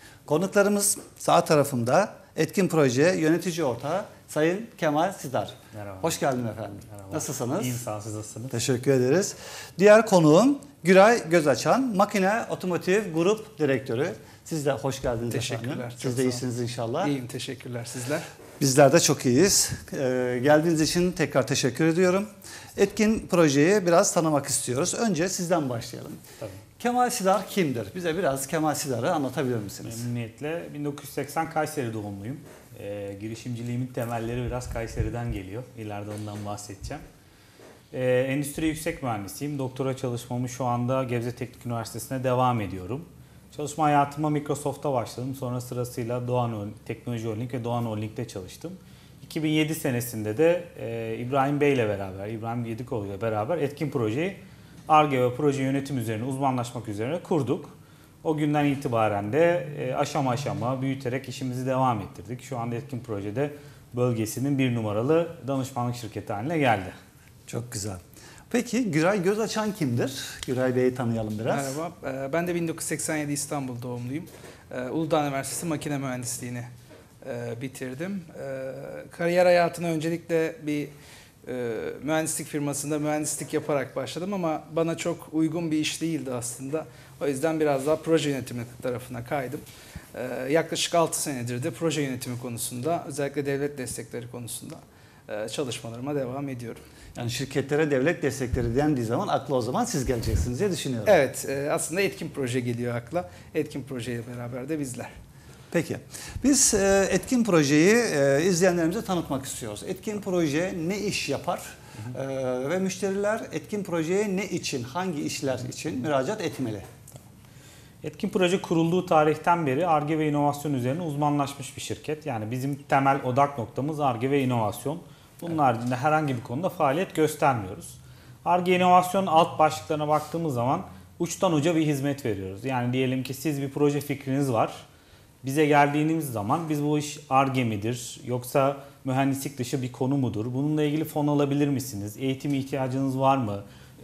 Konuklarımız sağ tarafımda Etkin Proje yönetici ortağı Sayın Kemal Sidar. Merhaba. Hoş geldin efendim. Merhaba. Nasılsınız? İyiyim sağ siz nasılsınız? Teşekkür ederiz. Diğer konuğum Güray Gözaçan, Makine Otomotiv Grup Direktörü. Siz de hoş geldiniz Teşekkürler, efendim. Siz de iyisiniz inşallah. İyiyim teşekkürler sizler. Bizler de çok iyiyiz. Ee, geldiğiniz için tekrar teşekkür ediyorum. Etkin projeyi biraz tanımak istiyoruz. Önce sizden başlayalım. Tabii. Kemal Sidar kimdir? Bize biraz Kemal Sidar'ı anlatabilir misiniz? Memnuniyetle 1980 Kayseri doğumluyum. Ee, girişimciliğimin temelleri biraz Kayseri'den geliyor. İleride ondan bahsedeceğim. Ee, endüstri yüksek mühendisiyim. Doktora çalışmamı şu anda Gebze Teknik Üniversitesi'ne devam ediyorum. Çalışma hayatıma Microsoft'ta başladım. Sonra sırasıyla Doğan Teknoloji Holding ve Doğan Holding'de çalıştım. 2007 senesinde de e, İbrahim Bey ile beraber, İbrahim Yedikoğlu ile beraber Etkin Projeyi ARGE ve proje yönetim üzerine uzmanlaşmak üzerine kurduk. O günden itibaren de e, aşama aşama büyüterek işimizi devam ettirdik. Şu anda Etkin Proje'de bölgesinin bir numaralı danışmanlık şirketi haline geldi. Çok güzel. Peki Güray Gözaçan kimdir? Güray Bey'i tanıyalım biraz. Merhaba. Ee, Ben de 1987 İstanbul doğumluyum. Ee, Uludağ Üniversitesi Makine Mühendisliğini e, bitirdim. Kariyer hayatına öncelikle bir e, mühendislik firmasında mühendislik yaparak başladım ama bana çok uygun bir iş değildi aslında. O yüzden biraz daha proje yönetimi tarafına kaydım. Yaklaşık 6 senedir de proje yönetimi konusunda özellikle devlet destekleri konusunda e, çalışmalarıma devam ediyorum. Yani şirketlere devlet destekleri dendiği zaman akla o zaman siz geleceksiniz diye düşünüyorum. Evet, e, aslında etkin proje geliyor akla. Etkin projeyle beraber de bizler. Peki. Biz e, Etkin Proje'yi e, izleyenlerimize tanıtmak istiyoruz. Etkin Proje ne iş yapar? E, ve müşteriler Etkin Proje'ye ne için, hangi işler için müracaat etmeli? Etkin Proje kurulduğu tarihten beri ARGE ve inovasyon üzerine uzmanlaşmış bir şirket. Yani bizim temel odak noktamız ARGE ve inovasyon. Bunun haricinde herhangi bir konuda faaliyet göstermiyoruz. ARGE inovasyon alt başlıklarına baktığımız zaman uçtan uca bir hizmet veriyoruz. Yani diyelim ki siz bir proje fikriniz var. Bize geldiğiniz zaman biz bu iş ARGE midir yoksa mühendislik dışı bir konu mudur? Bununla ilgili fon alabilir misiniz? Eğitim ihtiyacınız var mı?